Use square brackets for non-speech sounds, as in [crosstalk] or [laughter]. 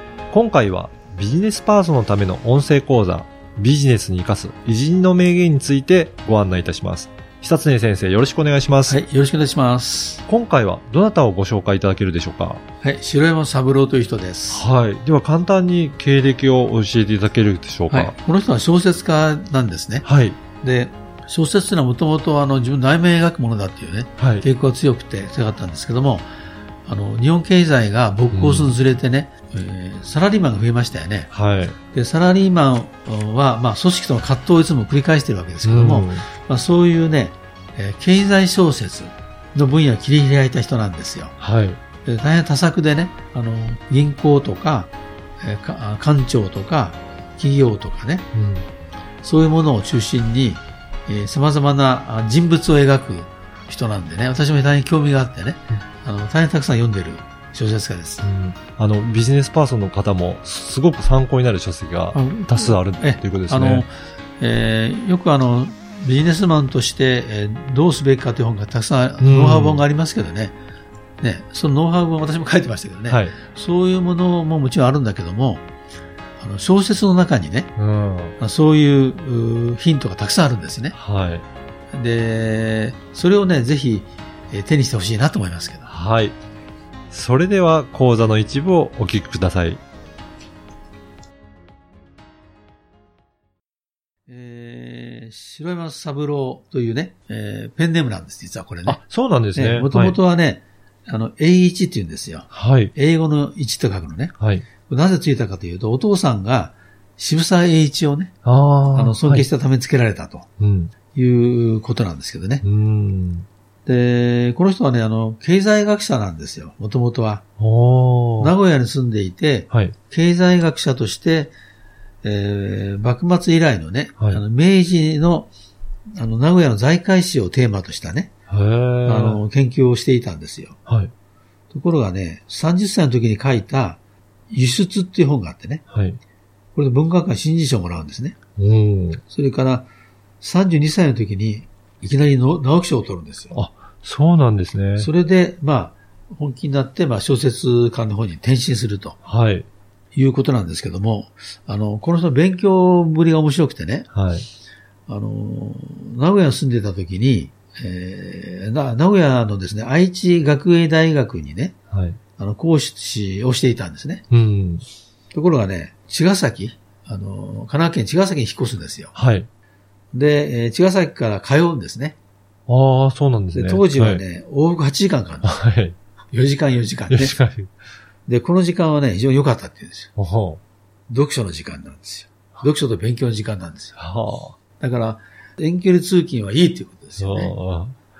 今回はビジネスパーソンのための音声講座、ビジネスに活かす偉人の名言についてご案内いたします。久常先生、よろしくお願いします。はい、よろしくお願いします。今回はどなたをご紹介いただけるでしょうかはい、白山三郎という人です。はい。では簡単に経歴を教えていただけるでしょうかはい、この人は小説家なんですね。はい。で、小説というのはもともとあの自分の内面を描くものだっていうね、はい。傾向が強くて強かったんですけども、あの、日本経済が勃興するにつれてね、えーサラリーマンが増えましたよね。はい。で、サラリーマンは、まあ、組織との葛藤をいつも繰り返しているわけですけども、うんまあ、そういうね、えー経済小説の分野を切り開いた人なんですよ。はい。で大変多作でね、あの、銀行とか、えーかあ官庁とか、企業とかね、うんそういうものを中心に、えー、様々なあ人物を描く人なんでね、私も大変興味があってね、あの、大変たくさん読んでる小説家です。あの、ビジネスパーソンの方も、すごく参考になる書籍があ多数あるといえうことですあのね。、えーよくあの、ビジネスマンとして、えーどうすべきかという本がたくさんあ、うんノウハウ本がありますけどね、ね、そのノウハウ本私も書いてましたけどね、はい。そういうものももちろんあるんだけども、あの小説の中にね、うん。そういううヒントがたくさんあるんですね。はい。で、それをね、ぜひえー手にしてほしいなと思いますけど。はい。それでは、講座の一部をお聞きください。えー、白山三郎というね、えーペンネームなんです、実はこれねあ。、そうなんですね。もともとはね、あの、A1 って言うんですよ。はい。英語の1と書くのね。はい。はい。なぜついたかというと、お父さんが渋沢栄一をね、あああの、尊敬ししたためにつけられたとい、うん。いうことなんですけどねう。ん。で、この人はね、あの、経済学者なんですよ、もともとは。お名ー。古屋に住んでいて、はい。経済学者として、えー幕末以来のね、はいあの明治の、あの、名古屋の財界史をテーマとしたね、へえ。あの、研究をしていたんですよ。はい。ところがね、30歳の時に書いた、輸出っていう本があってね、はい。これで文化館新人賞をもらうんですね。うん。それから、32歳の時に、いきなりの直木賞を取るんですよ。そうなんですね。それで、まあ、本気になって、まあ、小説家の方に転身するとはい。いうことなんですけども、あの、この人の勉強ぶりが面白くてね、はい。あの、名古屋に住んでた時に、えーな名古屋のですね、愛知学芸大学にね、はい。あの、講師をしていたんですね。うん。ところがね、茅ヶ崎、あの、神奈川県茅ヶ崎に引っ越すんですよ。はい。で、えー茅ヶ崎から通うんですね。ああ、そうなんですでね。当時はね、往復8時間かかるんではい。す。4時間4時間はい。ね。 [laughs] 確かに。で、この時間はね、非常に良かったって言うんですよ。おほ読書の時間なんですよ。読書と勉強の時間なんですよ。はあ。だから、遠距離通勤はいいということですよね。そ